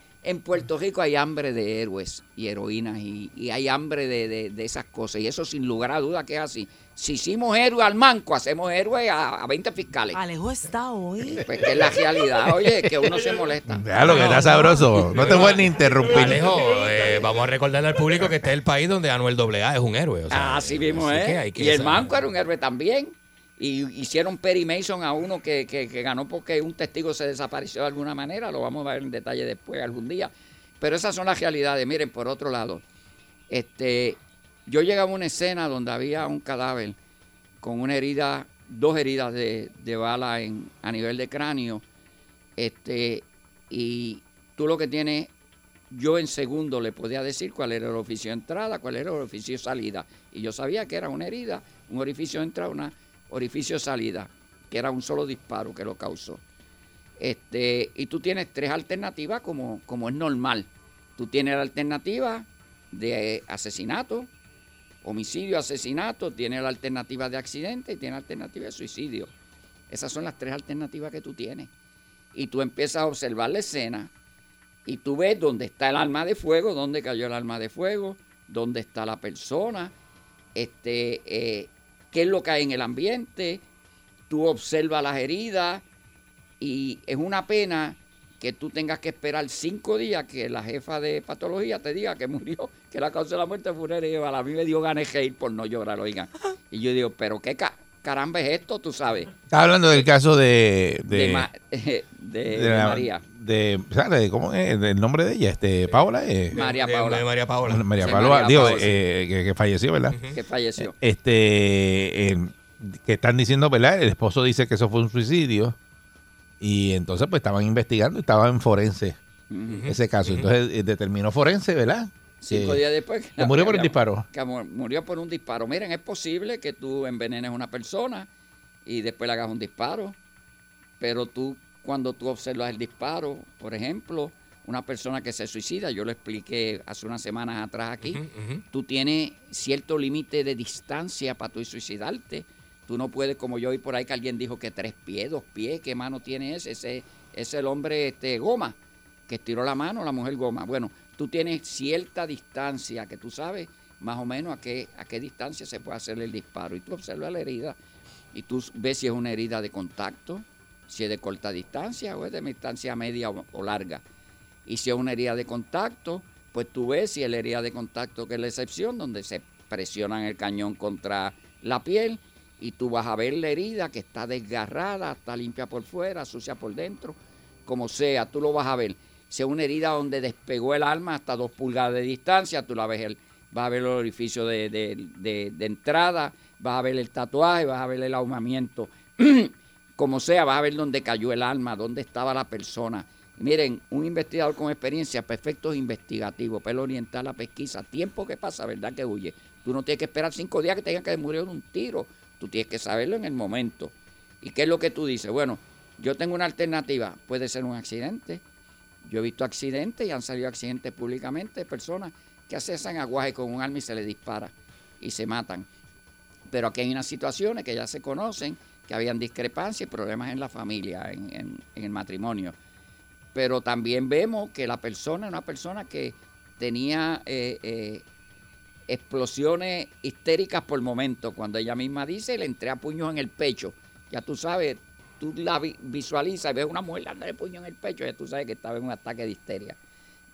En Puerto Rico hay hambre de héroes y heroínas y, y hay hambre de, de- de esas cosas. Y eso sin lugar a duda que es así. Si hicimos héroe al manco, hacemos héroe a, a 20 fiscales. Alejo está hoy. Pues que es la realidad, oye, que uno se molesta. Déjalo que está sabroso. No te voy ni interrumpir. Alejo, eh, vamos a recordarle al público que este es el país donde Anuel AA es un héroe. O sea, Así Ah, mismo así es. que hay que ¿eh? y el saber. manco era un héroe también. Y hicieron Perry Mason a uno que, que- que ganó porque un testigo se desapareció de alguna manera. Lo vamos a ver en detalle después algún día. Pero esas son las realidades. Miren, por otro lado, este, yo llegaba a una escena donde había un cadáver con una herida, dos heridas de, de bala en, a nivel de cráneo. Este, y tú lo que tienes yo en segundo le podía decir cuál era el orificio de entrada, cuál era el orificio de salida. Y yo sabía que era una herida, un orificio de entrada, un orificio de salida, que era un solo disparo que lo causó. Este, y tú tienes tres alternativas como, como es normal. Tú tienes la alternativa de asesinato, homicidio, asesinato, tienes la alternativa de accidente y tienes la alternativa de suicidio. Esas son las tres alternativas que tú tienes. Y tú empiezas a observar la escena y tú ves dónde está el arma de fuego, dónde cayó el arma de fuego, dónde está la persona, este, eh, qué es lo que hay en el ambiente, tú observas las heridas y es una pena que tú tengas que esperar cinco días que la jefa de patología te diga que murió, que la causa de la muerte fue una herida. de bala. A mí me dio ganas de reír por no llorar, oigan. Y yo digo, pero qué ca- caramba es esto, tú sabes, Estaba hablando del caso de. De, Eh, de, Ma- de- de la- María. de- ¿sabe ¿Cómo es el nombre de ella? Este, Paola. eh, María De- Paola. de María Paola. María Sí, Paola, María digo, Paola, sí. eh, que, que falleció, ¿verdad? Eh, que falleció. Este, eh, que están diciendo, ¿verdad? El esposo dice que eso fue un suicidio. Y entonces, pues estaban investigando y estaba en forense Ujú. ese caso. Entonces, eh, determinó forense, ¿verdad? Cinco Que- días después. que murió por el había- disparo. Que mu- murió por un disparo. Miren, es posible que tú envenenes a una persona y después le hagas un disparo. Pero tú, cuando tú observas el disparo, por ejemplo, una persona que se suicida, yo lo expliqué hace unas semanas atrás Oh, aquí, tú tienes cierto límite de distancia para tú suicidarte. Tú no puedes, como yo oí por ahí que alguien dijo que tres pies, dos pies, ¿qué mano tiene ese? Ese es el hombre este, goma que estiró la mano, la mujer goma. Bueno, tú tienes cierta distancia que tú sabes más o menos a qué, a qué distancia se puede hacer el disparo. Y tú observas la herida y tú ves si es una herida de contacto, si es de corta distancia o es de distancia media o, o larga. Y si es una herida de contacto, pues tú ves si es la herida de contacto que es la excepción, donde se presionan el cañón contra la piel y tú vas a ver la herida que está desgarrada, está limpia por fuera, sucia por dentro, como sea, tú lo vas a ver. Si es una herida donde despegó el alma hasta dos pulgadas de distancia, tú la ves, el, vas a ver el orificio de, de- de- de entrada, vas a ver el tatuaje, vas a ver el ahumamiento. como sea, vas a ver dónde cayó el alma, dónde estaba la persona. Miren, un investigador con experiencia, perfectos investigativos, para él orientar la pesquisa, tiempo que pasa, ¿verdad? Que huye. Tú no tienes que esperar cinco días que tengan que morir de un tiro. Tú tienes que saberlo en el momento. ¿Y qué es lo que tú dices? Bueno, yo tengo una alternativa. Puede ser un accidente. Yo he visto accidentes y han salido accidentes públicamente de personas que hacen aguaje con un arma y se les dispara y se matan. Pero aquí hay unas situaciones que ya se conocen, que habían discrepancias y problemas en la familia, en, en- en el matrimonio. Pero también vemos que la persona es una persona que tenía eh, eh, explosiones histéricas por momento, cuando ella misma dice, le entré a puños en el pecho. Ya tú sabes, tú la vi- visualizas y ves una mujer dándole puño en el pecho, ya tú sabes que estaba en un ataque de histeria.